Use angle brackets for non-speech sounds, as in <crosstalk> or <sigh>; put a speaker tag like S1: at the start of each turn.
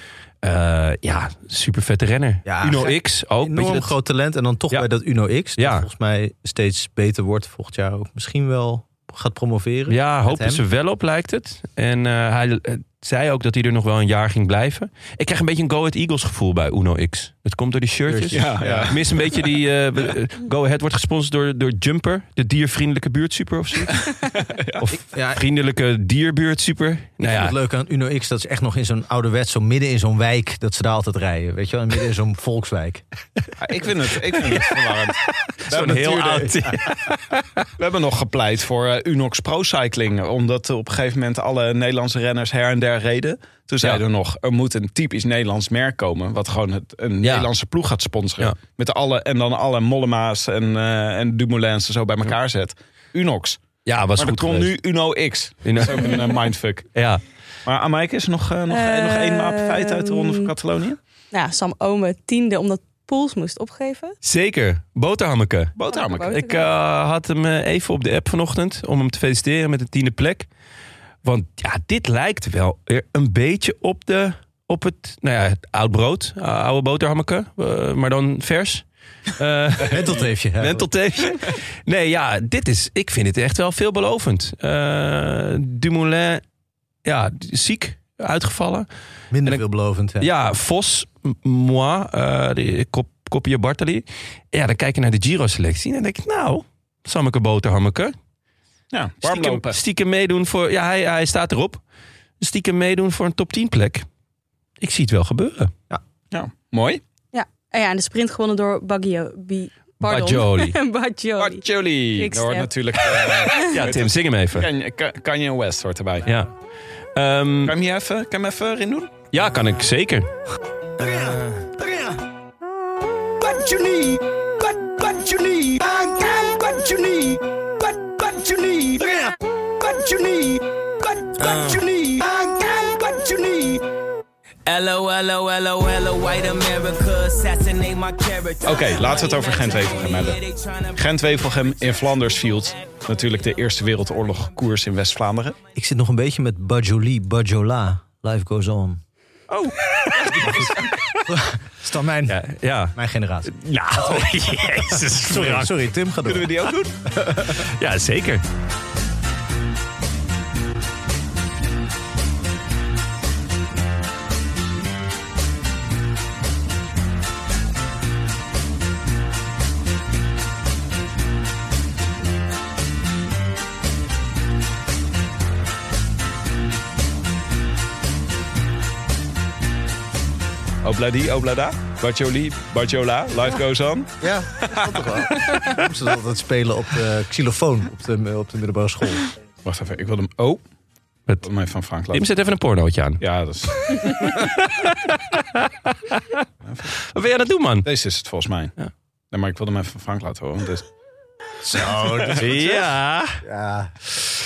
S1: Eh, ja, super vette renner.
S2: Ja,
S1: Uno X ook.
S2: Enorm
S1: Beetje dat-
S2: groot talent. En dan toch
S1: Ja.
S2: bij dat Uno X. Dat
S1: Ja.
S2: volgens mij steeds beter wordt. Volgend jaar ook misschien wel gaat promoveren.
S1: Ja, hopen
S2: hem.
S1: ze wel op, lijkt het. En eh, hij eh, zei ook dat hij er nog wel een jaar ging blijven. Ik krijg een beetje een Go Ahead Eagles gevoel bij Uno X. Het komt door die shirtjes.
S3: Ja, ja.
S1: Ik mis een beetje die... eh, be- eh, Go Ahead wordt gesponsord door, door Jumper. De diervriendelijke buurtsuper of zo. Of
S2: Ja, ik
S1: vriendelijke dierbuurtsuper. Nou
S2: vind
S1: ja,
S2: het leuk aan Uno X. Dat is echt nog in zo'n ouderwets, zo midden in zo'n wijk. Dat ze daar altijd rijden. Weet je wel, midden in zo'n volkswijk.
S3: Ja, Ik vind het, ik vind het verwarrend.
S1: <laughs>
S3: We
S1: zo'n
S3: hebben
S1: heel
S3: natuurlijk-
S1: oud...
S3: We hebben nog gepleit voor eh, Unox Pro Cycling. Omdat op een gegeven moment alle Nederlandse renners her en der reden. Toen zeiden we nog, er moet een typisch Nederlands merk komen. Wat gewoon het, een Nederlandse ploeg gaat sponsoren.
S1: Ja.
S3: Met alle, en dan alle Mollema's en, eh en Dumoulins en zo bij elkaar zet. Unox.
S1: Ja,
S3: Maar
S1: was
S3: er
S1: goed
S3: komt
S1: geweest.
S3: nu Uno X.
S1: Uno-
S3: Dat is ook een eh, <laughs> mindfuck.
S1: Ja.
S3: Maar Amaike, is er nog, eh, nog,
S4: Eh,
S3: nog één feit uit de Ronde van Catalonië?
S4: Nou, ja, Sam Ome, tiende, omdat Poels moest opgeven.
S1: Zeker. Boterhammeke.
S3: Boterhammeke.
S4: Boterhammeke.
S1: Ik eh, had hem eh, even op de app vanochtend om hem te feliciteren met de tiende plek. Want ja, dit lijkt wel weer een beetje op, de, op het, nou ja, het oud brood, eh, oude boterhammeke, eh, maar dan vers. Eh
S2: Mentelteefje. hè.
S1: Wentelteefje. Nee, ja, dit is, ik vind het echt wel veelbelovend. Eh Dumoulin, ja, ziek. uitgevallen.
S2: Minder
S1: En ik-
S2: veelbelovend. Ja.
S1: Ja, Vos, M- Moi, eh die kop, kopje Bartali. Ja, dan kijk je naar de Giro-selectie en dan denk ik, nou, Sammeke Boterhammeke.
S3: Ja, warm
S1: Stiekem,
S3: lopen.
S1: stiekem meedoen voor, ja, hij, hij staat erop. Stiekem meedoen voor een top 10 plek. Ik zie het wel gebeuren.
S3: Ja, mooi.
S4: Ah ja, en de sprint gewonnen door Baggio. Bi- pardon. <laughs>
S1: Bajoli.
S4: Bajoli.
S3: Bartjoli.
S4: Ik
S3: Daar hoort
S4: snap.
S3: natuurlijk
S4: <laughs>
S3: eh,
S1: Ja, Tim, zing hem even.
S3: Kanye- Ka- Kanye West hoort erbij. Kan
S1: Ja. Ehm,
S3: je hem hier even, kan je hem even erin doen?
S1: ja, kan ik zeker.
S5: Hello, hello, hello, hello, white America, assassinate my character.
S3: Oké, laten we het over Gent-Wevelgem hebben. Gent-Wevelgem in Flandersfield. Natuurlijk de Eerste Wereldoorlog koers in West-Vlaanderen.
S2: Ik zit nog een beetje met Bajoli, Bajola. Life goes on. Oh. <laughs> is dan mijn,
S1: Ja, ja. <laughs>
S2: mijn generatie.
S1: Nou, jezus.
S2: Sorry,
S1: Frank.
S2: sorry, Tim gaat door.
S3: Kunnen we die ook doen?
S1: Ja, zeker.
S3: Obladi, oblada. Bartjoli, Bartjola. Life goes on.
S2: Ja, dat toch wel. Ik moest altijd spelen op de xylofoon op de, op de middelbare school.
S3: Wacht even, ik wil hem... Oh,
S1: Het-
S3: het... mij van Frank laten.
S1: Tim, zet even een pornootje aan.
S3: Ja, dat is...
S1: Wat ben jij aan het doen, man?
S3: deze is het volgens mij.
S1: Ja.
S3: Nee, maar ik wilde hem even van Frank laten horen. want dit-
S2: Zo, dat is
S1: Ja.
S2: ja.